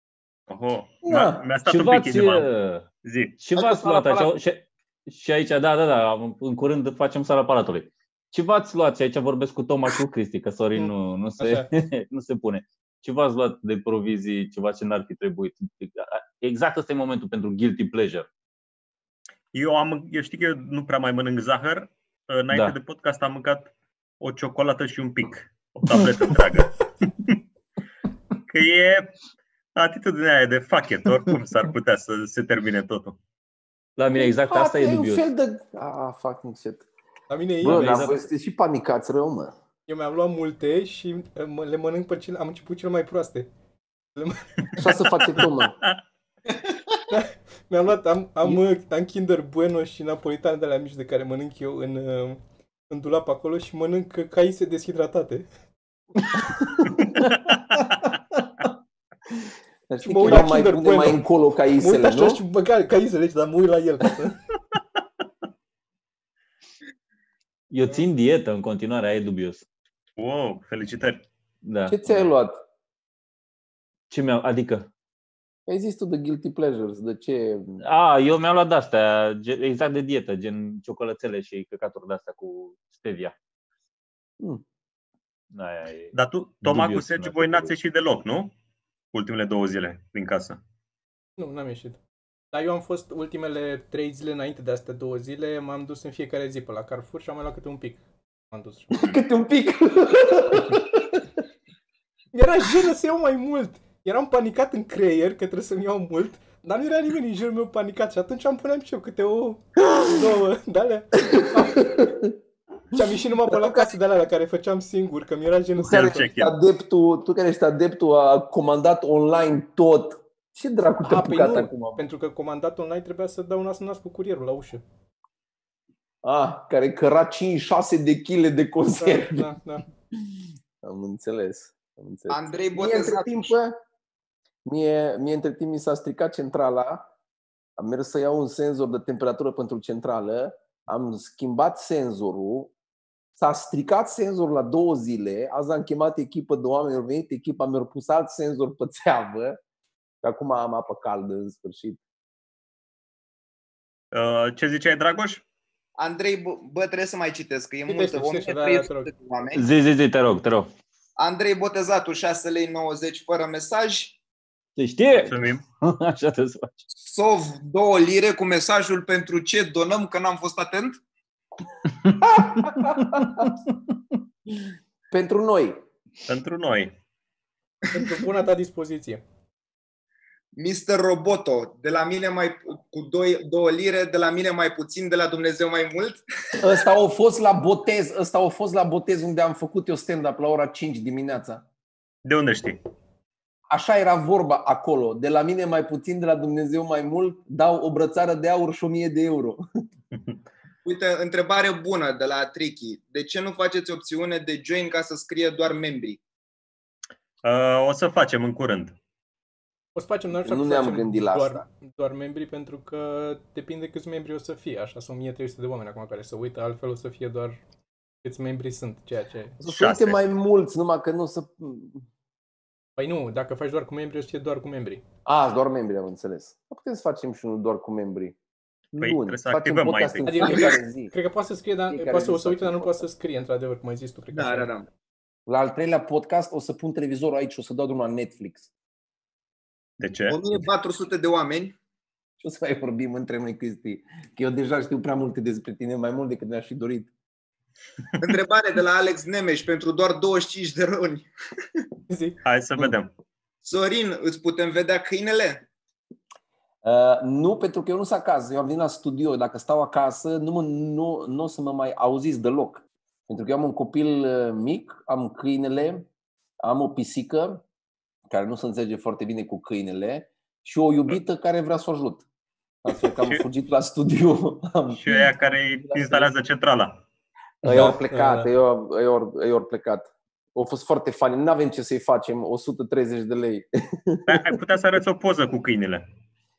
Oho, Da. mi-a, mi-a stat Și un pic v-ați, inima. uh, Zi. și Hai v-ați cu sala luat așa, și, și aici, da, da, da, am- în curând facem sala palatului. Ce v-ați luat? Și aici vorbesc cu Toma și cu Cristi, că Sorin nu, nu, se, nu se pune. Ce v-ați luat de provizii, ceva ce n-ar fi trebuit? Exact ăsta e momentul pentru guilty pleasure. Eu, am, eu știi că eu nu prea mai mănânc zahăr. Înainte Da. de podcast am mâncat o ciocolată și un pic. O tabletă întreagă. că e atitudinea aia de fuck it, oricum s-ar putea să se termine totul. La mine exact asta Ah, e un dubios. fel de... Ah, fucking shit. La mine e Bă, invers. dar voi sunteți și panicați rău, mă. Eu mi-am luat multe și uh, mă- le mănânc pe cele... Am început cele mai proaste. Așa se face Toma. Mi-am luat, am, am, uh, am Kinder Bueno și napolitane de la mici de care mănânc eu în, uh, în dulap acolo și mănânc uh, caise deshidratate. Dar știi mă că uit la erau mai Kinder bune mai Bueno. încolo ca Mă uit isele, așa nu? și băga caisele, deci, dar mă uit la el. Ca să... Eu țin dietă în continuare, aia e dubios. Wow, felicitări! Da. Ce ți-ai luat? Ce mi-am, adică? Ai zis tu de guilty pleasures, de ce... A, eu mi-am luat de-astea, gen- exact de dietă, gen ciocolățele și căcaturi de-astea cu stevia. Mm. Aia e. Dar tu, Toma, cu Dubios Sergiu, mi-a voi părut. n-ați ieșit deloc, nu? Ultimele două zile din casă. Nu, n-am ieșit. Dar eu am fost ultimele trei zile înainte de astea două zile, m-am dus în fiecare zi pe la Carrefour și am mai luat câte un pic. M-am dus. și- Câte un pic! Mi-era jenă să iau mai mult. Eram panicat în creier că trebuie să-mi iau mult, dar nu era nimeni în jurul meu panicat și atunci am puneam și eu câte o două de alea. și am ieșit numai pe la casă de alea la care făceam singur, că mi-era jenă să Care- iau. check-in. adeptul, tu care ești adeptul a comandat online tot. Ce dracu te-a Ah, păi apucat nu. acum? Pentru că comandat online trebuia să dau nas în nas cu curierul la ușă. Ah, care căra 5-6 de kg de Da, conserve. da, da. Am înțeles. Am înțeles. Andrei Mie între Botezat. timp, bă, mie, mie între timp mi s-a stricat centrala, am mers să iau un senzor de temperatură pentru centrală, am schimbat senzorul S-a stricat senzorul la două zile, azi am chemat echipă de oameni, au venit echipa, mi-au pus alt senzor pe țeavă și acum am apă caldă în sfârșit. Uh, ce ziceai, Dragoș? Andrei, bă, bă, trebuie să mai citesc, că e Citește, multă, citește, da, da, te rog. 1300 de oameni. Zi, zi, zi, te rog, te rog. Andrei Botezatu, 6 lei 90 fără mesaj. Se știe! Mulțumim. Așa trebuie să faci. Sov, 2 lire cu mesajul pentru ce donăm, că n-am fost atent. Pentru noi, Pentru noi. Pentru buna ta dispoziție. Mr. Roboto, de la mine mai cu 2, 2 lire, de la mine mai puțin, de la Dumnezeu mai mult. ăsta a fost la botez, ăsta a fost la botez unde am făcut eu stand-up la ora 5 dimineața. De unde știi? Așa era vorba acolo, de la mine mai puțin, de la Dumnezeu mai mult, dau o brățară de aur și 1000 de euro. Uite, întrebare bună de la Tricky. De ce nu faceți opțiune de join ca să scrie doar membrii? Uh, o să facem în curând. O să facem noi așa Nu că să ne-am facem gândit la doar, asta. Doar membrii, pentru că depinde câți membri o să fie. Așa sunt 1300 de oameni acum care se uită, altfel o să fie doar câți membri sunt, ceea ce... O să se Șase. uite mai mulți, numai că nu o să... Păi nu, dacă faci doar cu membri, o să fie doar cu membri. A, doar membrii, am înțeles. Dar Putem să facem și unul doar cu membrii. Păi, trebuie să facem activăm mai podcast întâi. în Adică- fiecare zi. Cred că poate să scrie, dar Fiecare poate să o zi să uite, dar nu facem poate să scrie, într-adevăr, cum ai zis tu. Cred că Da, așa da, e. da. La al treilea podcast o să pun televizorul aici și o să dau drumul la Netflix. De ce? 1400 de oameni. Și o să mai vorbim între noi, Cristi. Că eu deja știu prea multe despre tine, mai mult decât ne-aș fi dorit. Întrebare de la Alex Nemeș pentru doar 25 de roni. Zic. Hai să vedem. Sorin, îți putem vedea câinele? Uh, nu, pentru că eu nu sunt acasă. Eu am venit la studio. Dacă stau acasă, nu, mă, nu, nu o să mă mai auziți deloc. Pentru că eu am un copil uh, mic, am câinele, am o pisică care nu se înțelege foarte bine cu câinele și o iubită care vrea să o ajut. Astfel că am Și- fugit la studio. Am, Și aia care îi instalează centrala. ei au Da, plecat, da. ei au, ei au, ei au plecat. Au fost foarte fani. Nu avem ce să-i facem. 130 de lei. Dar ai putea să arăți o poză cu câinile.